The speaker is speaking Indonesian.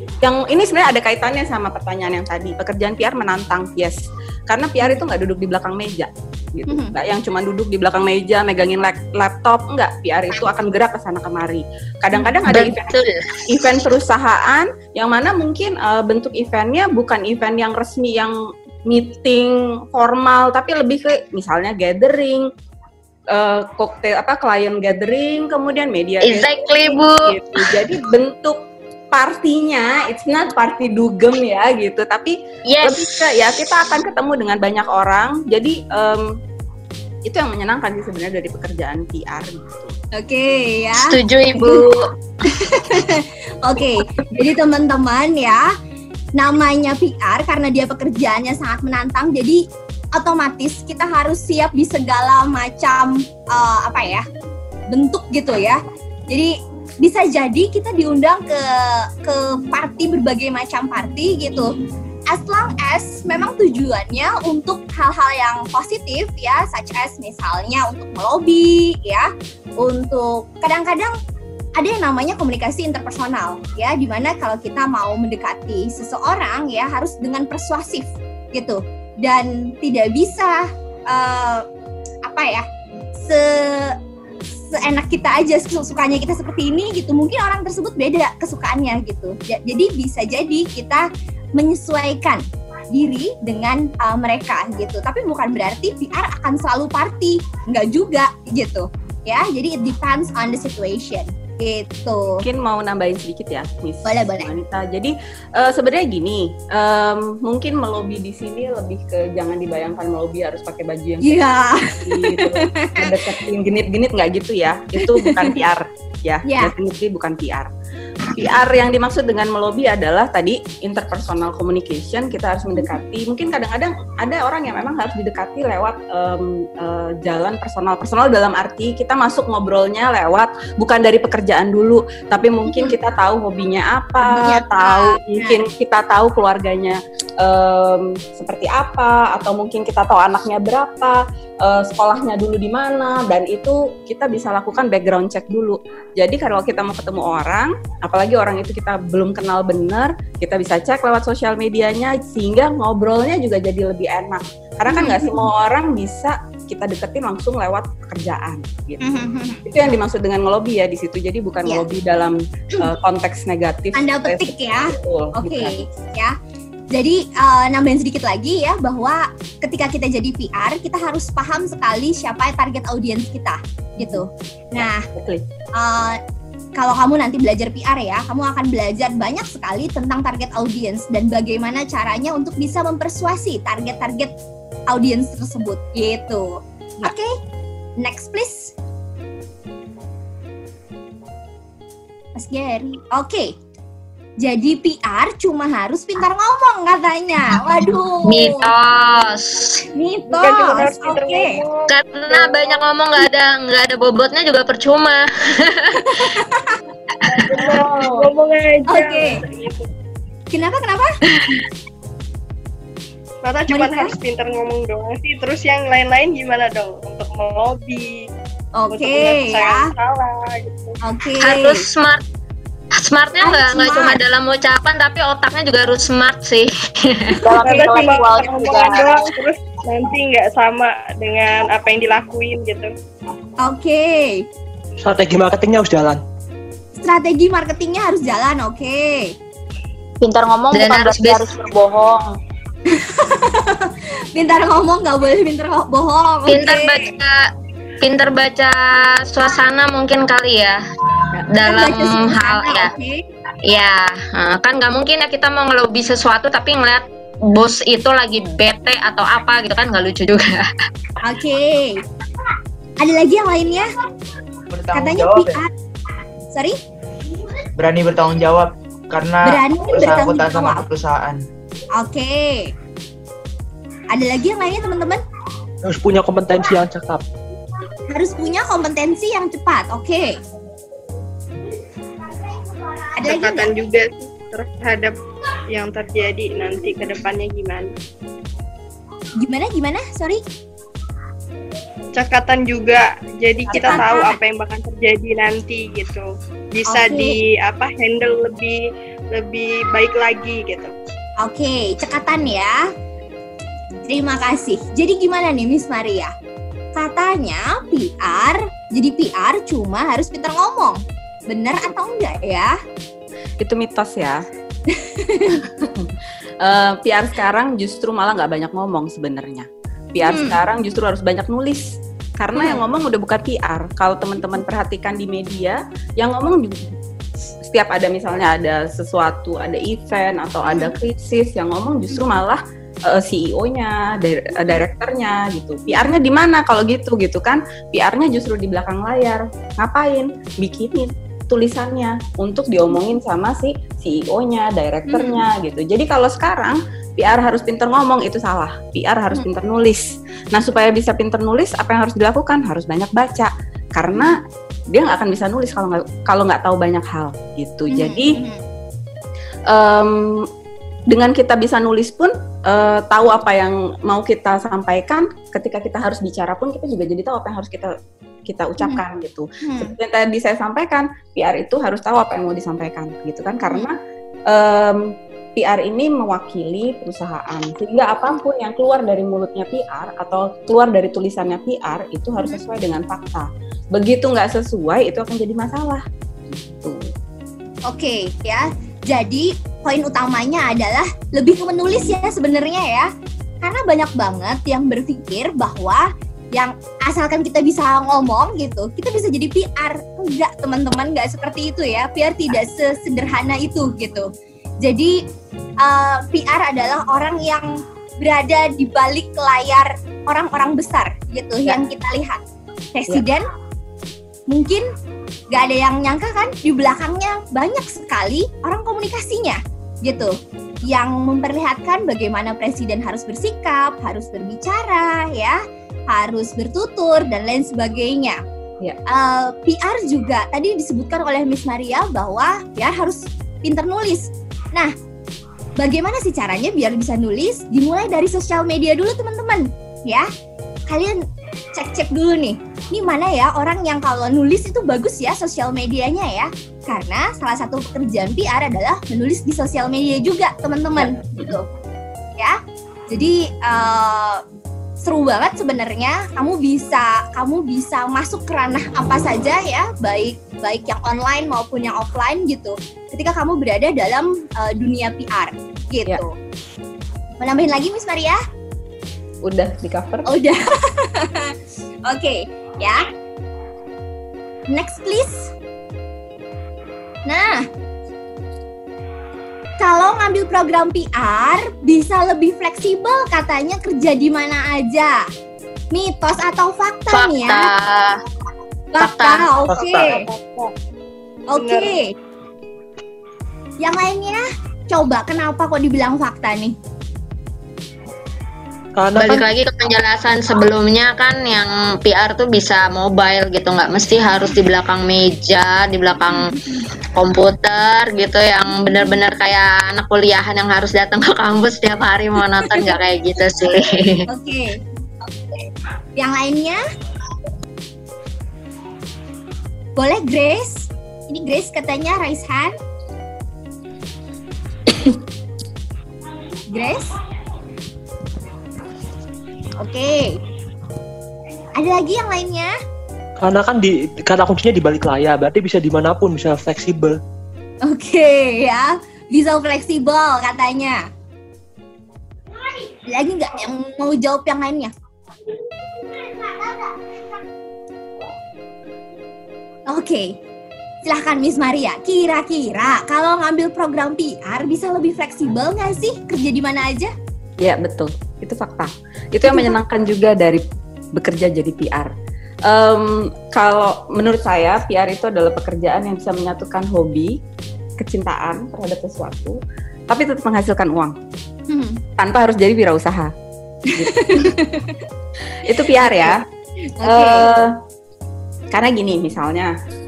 yang ini sebenarnya ada kaitannya sama pertanyaan yang tadi. Pekerjaan PR menantang, yes. Karena PR itu nggak duduk di belakang meja, gitu. Mhm. Nggak yang cuma duduk di belakang meja, megangin lap- laptop, enggak. PR itu akan gerak ke sana kemari. Kadang-kadang ada event Betul. event perusahaan yang mana mungkin eh, bentuk eventnya bukan event yang resmi yang meeting formal tapi lebih ke misalnya gathering koktail apa klien gathering kemudian media Exactly, Bu. gathering, gitu. jadi bentuk partinya it's not party dugem ya gitu tapi lebih Yes. ke ya kita akan ketemu dengan banyak orang jadi em, itu yang menyenangkan sih sebenarnya dari pekerjaan PR gitu. Oke ya. Setuju, Ibu. Oke, jadi teman-teman ya, namanya PR karena dia pekerjaannya sangat menantang, jadi otomatis kita harus siap di segala macam eh, apa ya bentuk gitu ya. Jadi bisa jadi kita diundang ke ke party berbagai macam party gitu. As long as memang tujuannya untuk hal-hal yang positif ya, such as misalnya untuk melobi ya, untuk kadang-kadang ada yang namanya komunikasi interpersonal ya. Di mana kalau kita mau mendekati seseorang ya harus dengan persuasif gitu. Dan tidak bisa eh, apa ya se seenak kita aja sukanya kita seperti ini gitu. Mungkin orang tersebut beda kesukaannya gitu. Ja- jadi bisa jadi kita menyesuaikan diri dengan eh, mereka gitu. Tapi bukan berarti PR akan selalu party. Nggak juga gitu. Ya jadi it depends on the situation gitu Mungkin mau nambahin sedikit ya, Miss Boleh, boleh. Wanita. Jadi eh, sebenarnya gini, em, mungkin melobi di sini lebih ke jangan dibayangkan melobi harus pakai baju yang Iya. gitu, ngedeketin genit-genit nggak gitu ya. Itu bukan PR ya, Iya. definitely bukan PR. PR yang dimaksud dengan melobi adalah tadi interpersonal communication kita harus mendekati. Mungkin kadang-kadang ada orang yang memang harus didekati lewat em, eh, jalan personal. Personal dalam arti kita masuk ngobrolnya lewat bukan dari pekerjaan dulu, tapi mungkin kita tahu hobinya apa, tahu ya. mungkin kita tahu keluarganya em, seperti apa, atau mungkin kita tahu anaknya berapa, eh, sekolahnya dulu di mana, dan itu kita bisa lakukan background check dulu. Jadi kalau kita mau ketemu orang, apalagi orang itu kita belum kenal benar, kita bisa cek lewat sosial medianya sehingga ngobrolnya juga jadi lebih enak. Karena kan nggak semua orang bisa kita deketin langsung lewat pekerjaan gitu. Itu yang dimaksud dengan ngelobi ya di situ. Jadi bukan Iya. ngelobi dalam uh, konteks negatif. Tanda petik ya. Oke, bukan. ya. Jadi eh, nambahin sedikit lagi ya bahwa ketika kita jadi PR kita harus paham sekali siapa target audiens kita gitu. Nah, Betul. Eh, kalau kamu nanti belajar PR ya, kamu akan belajar banyak sekali tentang target audiens dan bagaimana caranya untuk bisa mempersuasi target-target audiens tersebut gitu. Oke, next please. Mas Gary. Oke. Jadi PR cuma harus pintar ngomong katanya. Waduh. Mitos. Mitos. Oke. ngomong. Karena banyak ngomong nggak ada nggak ada bobotnya juga percuma. Ngomong aja. Oke. Kenapa kenapa? Masa cuma harus pinter ngomong doang sih. Terus yang lain-lain gimana dong? Untuk melobi, Oke menyelesaikan ya. masalah gitu. Oke. Harus smart. Smartnya nggak nggak smart. cuma dalam ucapan tapi otaknya juga harus smart sih. Dalam intelektualnya juga doang terus nanti nggak sama dengan apa yang dilakuin gitu. Oke. Strategi marketingnya harus jalan. strategi marketingnya harus jalan, oke. Pintar ngomong Dan bukan harus harus berbohong. Pintar ngomong nggak boleh pintar bohong. oke. pintar baca pintar baca suasana mungkin kali ya dalam baca suasana, hal ya oke. ya kan nggak mungkin ya kita mau ngelobi sesuatu tapi ngeliat bos itu lagi bete atau apa gitu kan nggak lucu juga Oke. Ada lagi yang lainnya? Katanya jawab ya. PR. Sorry? Berani bertanggung jawab karena Berani bertanggung bersangkutan sama perusahaan. Oke. Ada lagi yang lainnya teman-teman? Harus punya kompetensi yang cakep. Harus punya kompetensi yang cepat. Oke. Ada lagi Cekatan nggak? juga sih terhadap yang terjadi nanti ke depannya gimana. Gimana gimana? Sorry. Cekatan juga, jadi kita Cekatan. tahu apa yang bakal terjadi nanti gitu. Bisa Oke. di apa handle lebih lebih baik lagi gitu. Oke, cekatan ya. Terima kasih. Jadi gimana nih Miss Maria? Katanya PR, jadi PR cuma harus pintar ngomong. Bener atau enggak ya? itu mitos ya. Eh, PR sekarang justru malah nggak banyak ngomong sebenarnya. PR Hmm. sekarang justru harus banyak nulis. Karena Hmm. yang ngomong udah bukan PR. Kalau teman-teman perhatikan di media, yang ngomong juga setiap ada misalnya ada sesuatu, ada event atau ada krisis, yang ngomong justru malah eh, CEO-nya, dir- eh, direkturnya gitu. PR-nya di mana kalau gitu gitu kan? PR-nya justru di belakang layar. Ngapain? Bikinin tulisannya untuk diomongin sama si CEO-nya, direkturnya gitu. Jadi kalau sekarang PR harus pinter ngomong itu salah. PR harus Hmm. pinter nulis. Nah supaya bisa pinter nulis, apa yang harus dilakukan? Harus banyak baca. Karena dia nggak akan bisa nulis kalau nggak kalau nggak tahu banyak hal gitu. Hmm, Jadi hmm. Dengan kita bisa nulis pun eh, tahu apa yang mau kita sampaikan. Ketika kita harus bicara pun kita juga jadi tahu apa yang harus kita kita ucapkan gitu. Hmm. Seperti yang tadi saya sampaikan, PR itu harus tahu apa yang mau disampaikan, gitu kan? Karena em, PR ini mewakili perusahaan, sehingga apa pun yang keluar dari mulutnya PR atau keluar dari tulisannya PR itu harus sesuai dengan fakta. Begitu nggak sesuai, itu akan jadi masalah. Gitu. Oke ya. Jadi poin utamanya adalah lebih ke menulis ya sebenarnya ya. Karena banyak banget yang berpikir bahwa yang asalkan kita bisa ngomong gitu, kita bisa jadi PR. Enggak, teman-teman, enggak seperti itu ya. PR tidak sesederhana itu gitu. Jadi eh, PR adalah orang yang berada di balik layar orang-orang besar gitu Ya. yang kita lihat. Presiden mungkin gak ada yang nyangka kan di belakangnya banyak sekali orang komunikasinya gitu yang memperlihatkan bagaimana presiden harus bersikap, harus berbicara ya, harus bertutur dan lain sebagainya. Ya. Eh, PR juga tadi disebutkan oleh Miss Maria bahwa PR harus pinter nulis. Nah, bagaimana sih caranya biar bisa nulis? Dimulai dari sosial media dulu teman-teman ya. Kalian cek-cek dulu nih. Ini mana ya orang yang kalau nulis itu bagus ya sosial medianya ya? Karena salah satu pekerjaan PR adalah menulis di sosial media juga teman-teman. Gitu. Ya. Jadi eh, seru banget sebenarnya. Kamu bisa kamu bisa masuk ke ranah apa saja ya baik baik yang online maupun yang offline gitu ketika kamu berada dalam eh, dunia PR gitu. Ya. mau nambahin lagi Miss Maria Udah di cover. Oh, udah. Oke, ya. Next please. Nah, kalau ngambil program PR bisa lebih fleksibel katanya kerja di mana aja. Mitos atau fakta, nih ya? fakta Fakta, oke. Fakta. Oke. Yang lainnya, coba kenapa kok dibilang fakta nih? Karena balik kan lagi ke penjelasan sebelumnya kan yang PR tuh bisa mobile gitu nggak mesti harus di belakang meja di belakang komputer gitu yang benar-benar kayak anak kuliahan yang harus datang ke kampus setiap hari mau nonton nggak kayak gitu sih Oke. Yang lainnya? Boleh Grace? Ini Grace katanya raise hand. Grace? Oke. Ada lagi yang lainnya? karena kan di kata kuncinya di balik layar berarti bisa di mana pun bisa fleksibel Oke ya, bisa fleksibel katanya. Lagi nggak yang mau jawab yang lainnya? Oke, silahkan Miss Maria. Kira-kira kalau ngambil program PR bisa lebih fleksibel nggak sih kerja di mana aja? Ya betul, itu fakta. Itu yang menyenangkan juga dari bekerja jadi PR. Em, kalau menurut saya PR itu adalah pekerjaan yang bisa menyatukan hobi, kecintaan terhadap sesuatu, tapi tetap menghasilkan uang Hmm. tanpa harus jadi wirausaha. Gitu. itu PR ya. Oke. Eh, karena gini misalnya